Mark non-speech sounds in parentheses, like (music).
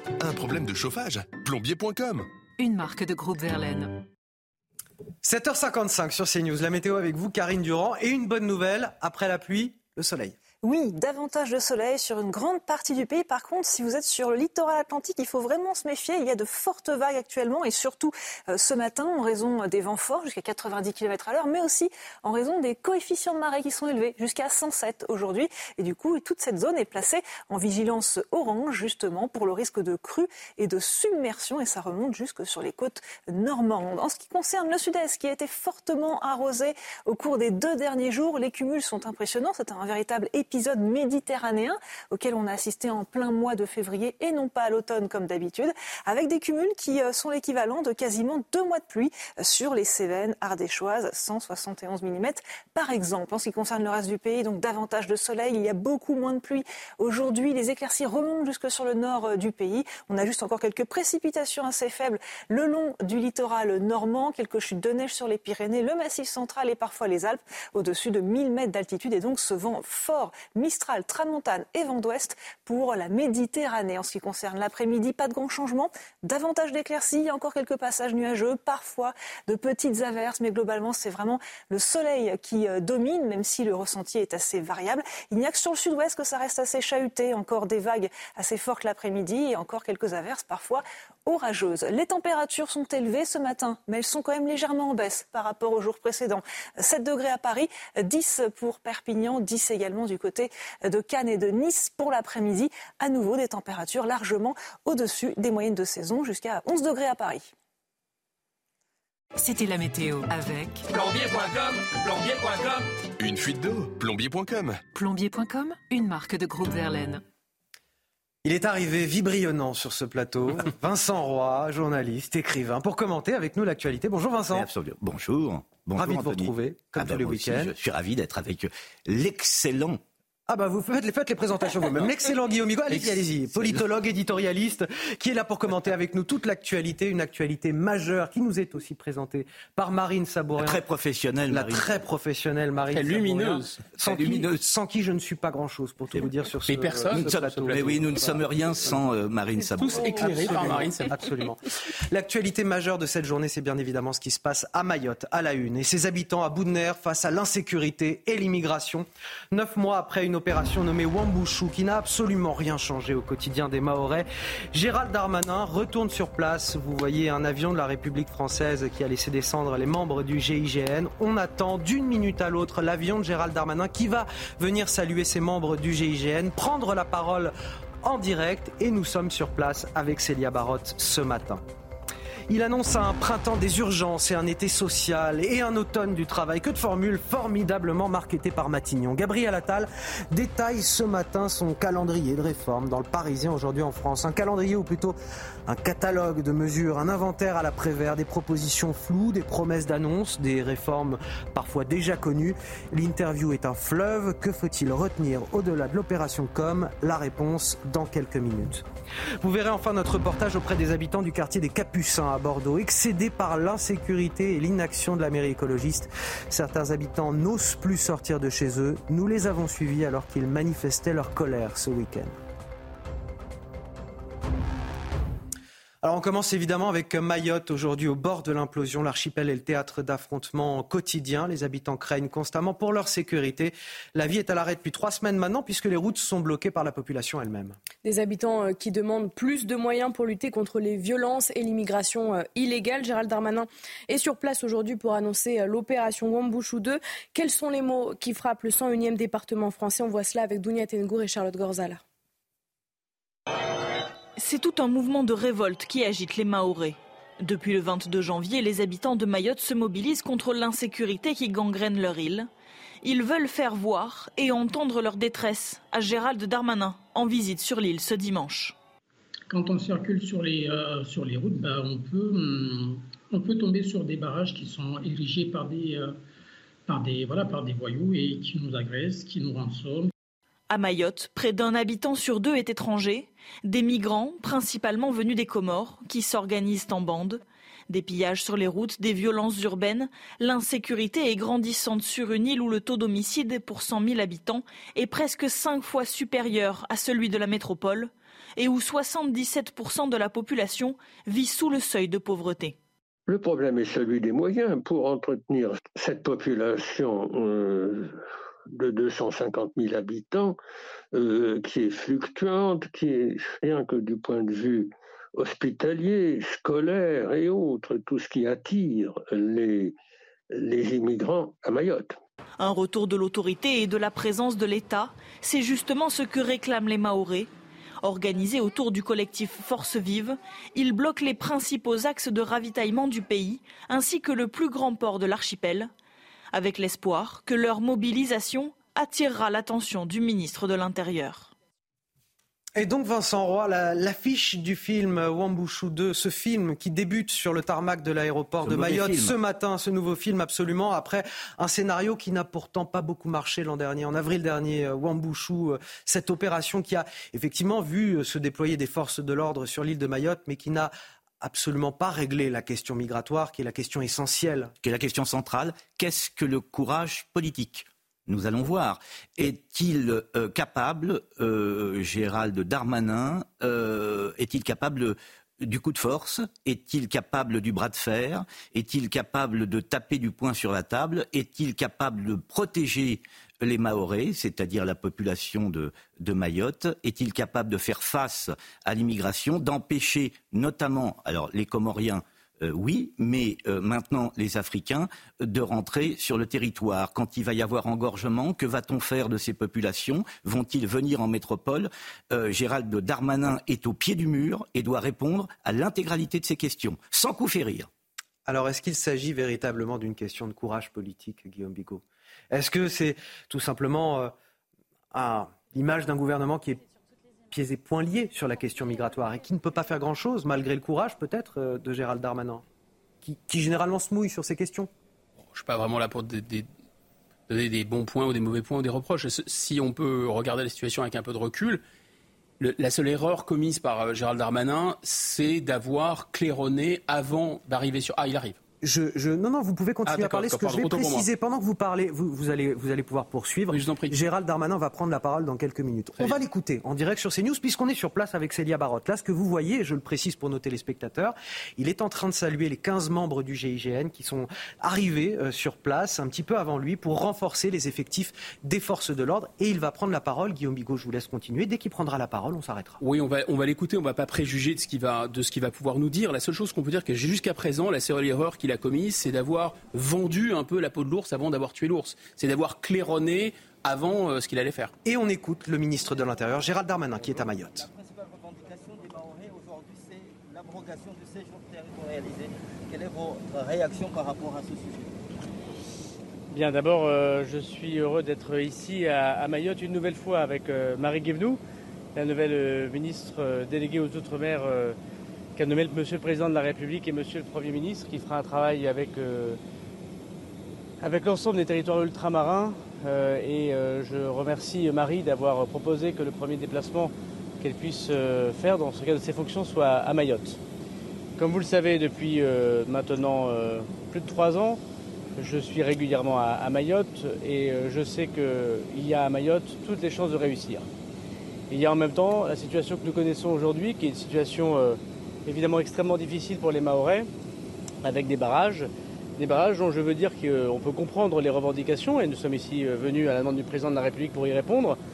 Un problème de chauffage, plombier.com. Une marque de groupe Verlaine. 7h55 sur CNews, la météo avec vous, Karine Durand. Et une bonne nouvelle, après la pluie, le soleil. Oui, davantage de soleil sur une grande partie du pays. Par contre, si vous êtes sur le littoral atlantique, il faut vraiment se méfier. Il y a de fortes vagues actuellement et surtout euh, ce matin en raison des vents forts jusqu'à 90 km à l'heure, mais aussi en raison des coefficients de marée qui sont élevés jusqu'à 107 aujourd'hui. Et du coup, toute cette zone est placée en vigilance orange justement pour le risque de crue et de submersion et ça remonte jusque sur les côtes normandes. En ce qui concerne le sud-est qui a été fortement arrosé au cours des deux derniers jours, les cumuls sont impressionnants. C'est un véritable épisode méditerranéen auquel on a assisté en plein mois de février et non pas à l'automne comme d'habitude, avec des cumuls qui euh, sont l'équivalent de quasiment deux mois de pluie sur les Cévennes ardéchoises, 171 mm par exemple. En ce qui concerne le reste du pays, donc davantage de soleil, il y a beaucoup moins de pluie. Aujourd'hui, les éclaircies remontent jusque sur le nord euh, du pays. On a juste encore quelques précipitations assez faibles le long du littoral normand, quelques chutes de neige sur les Pyrénées, le massif central et parfois les Alpes, au-dessus de 1000 mètres d'altitude et donc ce vent fort Mistral, Tramontane et vent d'ouest pour la Méditerranée. En ce qui concerne l'après-midi, pas de grands changements, davantage d'éclaircies, encore quelques passages nuageux, parfois de petites averses, mais globalement c'est vraiment le soleil qui euh, domine, même si le ressenti est assez variable. Il n'y a que sur le sud-ouest que ça reste assez chahuté, encore des vagues assez fortes l'après-midi et encore quelques averses parfois orageuses. Les températures sont élevées ce matin, mais elles sont quand même légèrement en baisse par rapport au jour précédent. 7 degrés à Paris, 10 pour Perpignan, 10 également du côté de Cannes et de Nice pour l'après-midi. À nouveau des températures largement au-dessus des moyennes de saison, jusqu'à 11 degrés à Paris. C'était la météo avec plombier.com, plombier.com. Une fuite d'eau, plombier.com. Plombier.com, une marque de groupe Verlaine. Il est arrivé vibrillonnant sur ce plateau. (laughs) Vincent Roy, journaliste, écrivain, pour commenter avec nous l'actualité. Bonjour Vincent. Absolument. Bonjour. Bonjour ravi de vous retrouver, comme ah tous ben les week-ends. Je suis ravi d'être avec l'excellent ah bah vous faites, faites les présentations vous-même. (laughs) L'excellent Guillaume Hugo, allez-y, allez-y. Politologue, éditorialiste, qui est là pour commenter avec nous toute l'actualité, une actualité majeure qui nous est aussi présentée par Marine Sabourin. Très professionnelle, La très professionnelle Marine très lumineuse. Sans, lumineuse. Qui, sans qui je ne suis pas grand-chose, pour tout vous dire sur ce, personne, Mais oui, nous ne sommes rien sans euh, Marine Sabourin. Tous éclairés par Marine Sabourin. Absolument. L'actualité majeure de cette journée, c'est bien évidemment ce qui se passe à Mayotte, à la une, et ses habitants à bout de nerfs face à l'insécurité et l'immigration. Neuf mois après une opération nommée Wambushu qui n'a absolument rien changé au quotidien des Mahorais. Gérald Darmanin retourne sur place. Vous voyez un avion de la République française qui a laissé descendre les membres du GIGN. On attend d'une minute à l'autre l'avion de Gérald Darmanin qui va venir saluer ses membres du GIGN, prendre la parole en direct et nous sommes sur place avec Célia Barotte ce matin. Il annonce un printemps des urgences et un été social et un automne du travail. Que de formules formidablement marketées par Matignon. Gabriel Attal détaille ce matin son calendrier de réforme dans le Parisien aujourd'hui en France. Un calendrier ou plutôt un catalogue de mesures, un inventaire à la Prévert, des propositions floues, des promesses d'annonces, des réformes parfois déjà connues. L'interview est un fleuve. Que faut-il retenir au-delà de l'opération com? La réponse dans quelques minutes. Vous verrez enfin notre reportage auprès des habitants du quartier des Capucins à Bordeaux, excédés par l'insécurité et l'inaction de la mairie écologiste. Certains habitants n'osent plus sortir de chez eux. Nous les avons suivis alors qu'ils manifestaient leur colère ce week-end. Alors on commence évidemment avec Mayotte, aujourd'hui au bord de l'implosion. L'archipel est le théâtre d'affrontements quotidiens. Les habitants craignent constamment pour leur sécurité. La vie est à l'arrêt depuis trois semaines maintenant puisque les routes sont bloquées par la population elle-même. Des habitants euh, qui demandent plus de moyens pour lutter contre les violences et l'immigration euh, illégale. Gérald Darmanin est sur place aujourd'hui pour annoncer euh, l'opération Wambouchou 2. Quels sont les mots qui frappent le 101e département français? On voit cela avec Dounia Tengour et Charlotte Gorzala. C'est tout un mouvement de révolte qui agite les Mahorais. Depuis le 22 janvier, les habitants de Mayotte se mobilisent contre l'insécurité qui gangrène leur île. Ils veulent faire voir et entendre leur détresse à Gérald Darmanin en visite sur l'île ce dimanche. Quand on circule sur les, euh, routes, bah, on, peut, hum, on peut tomber sur des barrages qui sont érigés par des, euh, par des, voilà, par des voyous et qui nous agressent, qui nous rançonnent. À Mayotte, près d'un habitant sur deux est étranger. Des migrants, principalement venus des Comores, qui s'organisent en bandes. Des pillages sur les routes, des violences urbaines. L'insécurité est grandissante sur une île où le taux d'homicide pour 100 000 habitants est presque cinq fois supérieur à celui de la métropole et où 77% de la population vit sous le seuil de pauvreté. Le problème est celui des moyens pour entretenir cette population. Euh, de 250 000 habitants, euh, qui est fluctuante, qui est rien que du point de vue hospitalier, scolaire et autres, tout ce qui attire les, les immigrants à Mayotte. Un retour de l'autorité et de la présence de l'État, c'est justement ce que réclament les Mahorais. Organisés autour du collectif Force Vive, ils bloquent les principaux axes de ravitaillement du pays, ainsi que le plus grand port de l'archipel, avec l'espoir que leur mobilisation attirera l'attention du ministre de l'Intérieur. Et donc Vincent Roy, l'affiche du film Wambushu 2, ce film qui débute sur le tarmac de l'aéroport de Mayotte ce matin, ce nouveau film absolument, après un scénario qui n'a pourtant pas beaucoup marché l'an dernier. En avril dernier, euh, Wambushu, euh, cette opération qui a effectivement vu euh, se déployer des forces de l'ordre sur l'île de Mayotte, mais qui n'a absolument pas réglé la question migratoire, qui est la question essentielle. Qui est la question centrale. Qu'est-ce que le courage politique? Nous allons voir. Est-il euh, capable, euh, Gérald Darmanin, euh, est-il capable du coup de force? Est-il capable du bras de fer? Est-il capable de taper du poing sur la table? Est-il capable de protéger les Mahorais, c'est-à-dire la population de, Mayotte Est-il capable de faire face à l'immigration, d'empêcher notamment, les Comoriens, euh, oui, mais euh, maintenant les Africains de rentrer sur le territoire? Quand il va y avoir engorgement, que va-t-on faire de ces populations? Vont-ils venir en métropole? Euh, Gérald Darmanin est au pied du mur et doit répondre à l'intégralité de ces questions, sans coup férir. Alors, est-ce qu'il s'agit véritablement d'une question de courage politique, Guillaume Bigot? Est-ce que c'est tout simplement euh, l'image d'un gouvernement qui est pieds et poings liés sur la question migratoire et qui ne peut pas faire grand-chose, malgré le courage peut-être euh, de Gérald Darmanin, qui, généralement se mouille sur ces questions? Je ne suis pas vraiment là pour donner des bons points ou des mauvais points ou des reproches. Si on peut regarder la situation avec un peu de recul, la seule erreur commise par euh, Gérald Darmanin, c'est d'avoir claironné avant d'arriver sur... Ah, il arrive. Je, non, non, vous pouvez continuer ah, à parler. Ce que je vais préciser pendant que vous parlez, vous, allez, vous allez pouvoir poursuivre. Gérald Darmanin va prendre la parole dans quelques minutes. On va l'écouter en direct sur CNews, puisqu'on est sur place avec Célia Barotte. Là, ce que vous voyez, je le précise pour nos téléspectateurs, il est en train de saluer les 15 membres du GIGN qui sont arrivés euh, sur place un petit peu avant lui pour renforcer les effectifs des forces de l'ordre. Et il va prendre la parole. Guillaume Bigot, je vous laisse continuer. Dès qu'il prendra la parole, on s'arrêtera. Oui, on va, on va l'écouter. On ne va pas préjuger de ce qu'il va, de ce qu'il va pouvoir nous dire. La seule chose qu'on peut dire, que jusqu'à présent, la seule erreur qu'il a commise, c'est d'avoir vendu un peu la peau de l'ours avant d'avoir tué l'ours. C'est d'avoir claironné avant euh, ce qu'il allait faire. Et on écoute le ministre de l'Intérieur, Gérald Darmanin, qui est à Mayotte. prorogation du séjour territorialisé. Quelle est votre réaction par rapport à ce sujet? Bien, d'abord, euh, je suis heureux d'être ici à, à, Mayotte une nouvelle fois avec euh, Marie Guévenou, la nouvelle euh, ministre déléguée aux Outre-mer qu'a nommé Monsieur le Président de la République et Monsieur le Premier ministre, qui fera un travail avec, avec l'ensemble des territoires ultramarins. et je remercie Marie d'avoir proposé que le premier déplacement qu'elle puisse faire dans ce cas de ses fonctions soit à Mayotte. Comme vous le savez, depuis maintenant plus de trois ans, je suis régulièrement à, Mayotte et euh, je sais qu'il y a à Mayotte toutes les chances de réussir. Il y a en même temps la situation que nous connaissons aujourd'hui, qui est une situation euh, évidemment extrêmement difficile pour les Mahorais, avec des barrages. Des barrages dont je veux dire qu'on peut comprendre les revendications, et nous sommes ici euh, venus à la demande du président de la République pour y répondre.